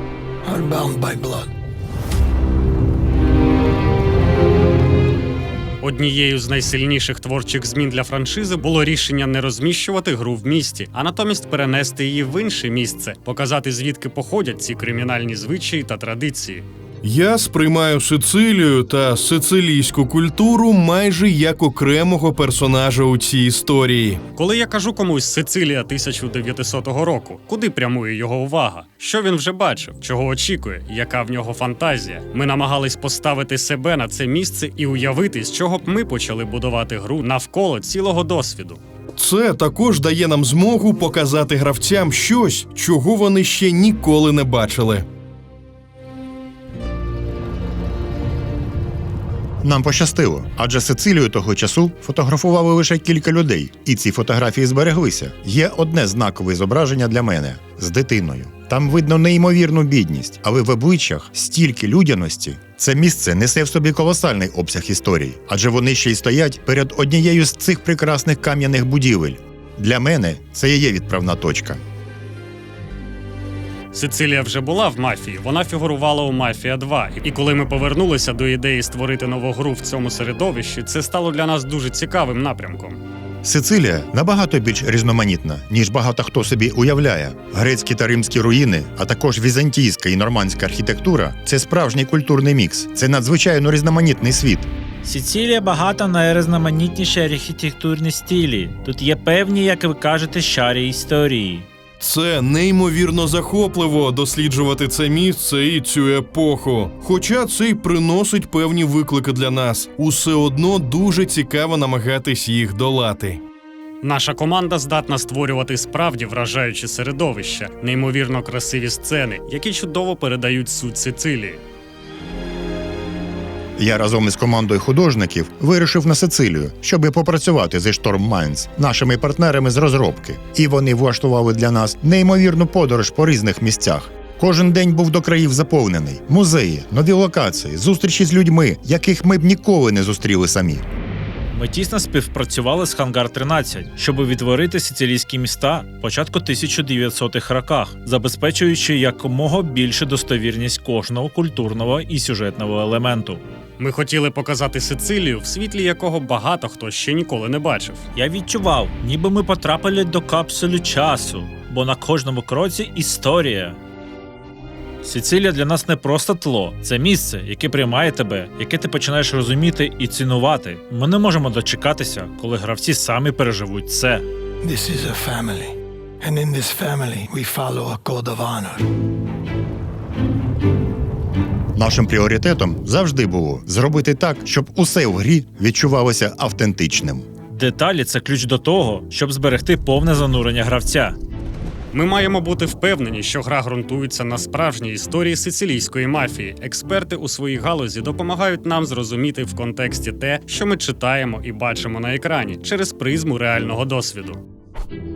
are bound by blood. Однією з найсильніших творчих змін для франшизи було рішення не розміщувати гру в місті, а натомість перенести її в інше місце, показати звідки походять ці кримінальні звичаї та традиції. Я сприймаю Сицилію та сицилійську культуру майже як окремого персонажа у цій історії. Коли я кажу комусь Сицилія 1900 року, куди прямує його увага? Що він вже бачив, чого очікує, яка в нього фантазія? Ми намагались поставити себе на це місце і уявити, з чого б ми почали будувати гру навколо цілого досвіду. Це також дає нам змогу показати гравцям щось, чого вони ще ніколи не бачили. Нам пощастило, адже Сицилію того часу фотографували лише кілька людей, і ці фотографії збереглися. Є одне знакове зображення для мене з дитиною. Там видно неймовірну бідність, але в обличчях стільки людяності. Це місце несе в собі колосальний обсяг історії, адже вони ще й стоять перед однією з цих прекрасних кам'яних будівель. Для мене це є відправна точка. Сицилія вже була в мафії, вона фігурувала у Мафія 2. І коли ми повернулися до ідеї створити нову гру в цьому середовищі, це стало для нас дуже цікавим напрямком. Сицилія набагато більш різноманітна, ніж багато хто собі уявляє. Грецькі та римські руїни, а також візантійська і нормандська архітектура це справжній культурний мікс. Це надзвичайно різноманітний світ. Сицилія багата на найрізноманітніші архітектурні стилі. Тут є певні, як ви кажете, шарі історії. Це неймовірно захопливо досліджувати це місце і цю епоху. Хоча це й приносить певні виклики для нас, усе одно дуже цікаво намагатись їх долати. Наша команда здатна створювати справді вражаючі середовища, неймовірно красиві сцени, які чудово передають суть Сицилії. Я разом із командою художників вирушив на Сицилію, щоб попрацювати зі Storm Minds, нашими партнерами з розробки. І вони влаштували для нас неймовірну подорож по різних місцях. Кожен день був до країв заповнений: музеї, нові локації, зустрічі з людьми, яких ми б ніколи не зустріли самі. Ми тісно співпрацювали з Хангар 13, щоб відтворити сицилійські міста початку 1900-х роках, забезпечуючи якомога більше достовірність кожного культурного і сюжетного елементу. Ми хотіли показати Сицилію, в світлі якого багато хто ще ніколи не бачив. Я відчував, ніби ми потрапили до капсулі часу, бо на кожному кроці історія. Сицилія для нас не просто тло, це місце, яке приймає тебе, яке ти починаєш розуміти і цінувати. Ми не можемо дочекатися, коли гравці самі переживуть це. This is a family. And in this family, we follow a code of honor. Нашим пріоритетом завжди було зробити так, щоб усе в грі відчувалося автентичним. Деталі це ключ до того, щоб зберегти повне занурення гравця. Ми маємо бути впевнені, що гра ґрунтується на справжній історії сицилійської мафії. Експерти у своїй галузі допомагають нам зрозуміти в контексті те, що ми читаємо і бачимо на екрані через призму реального досвіду.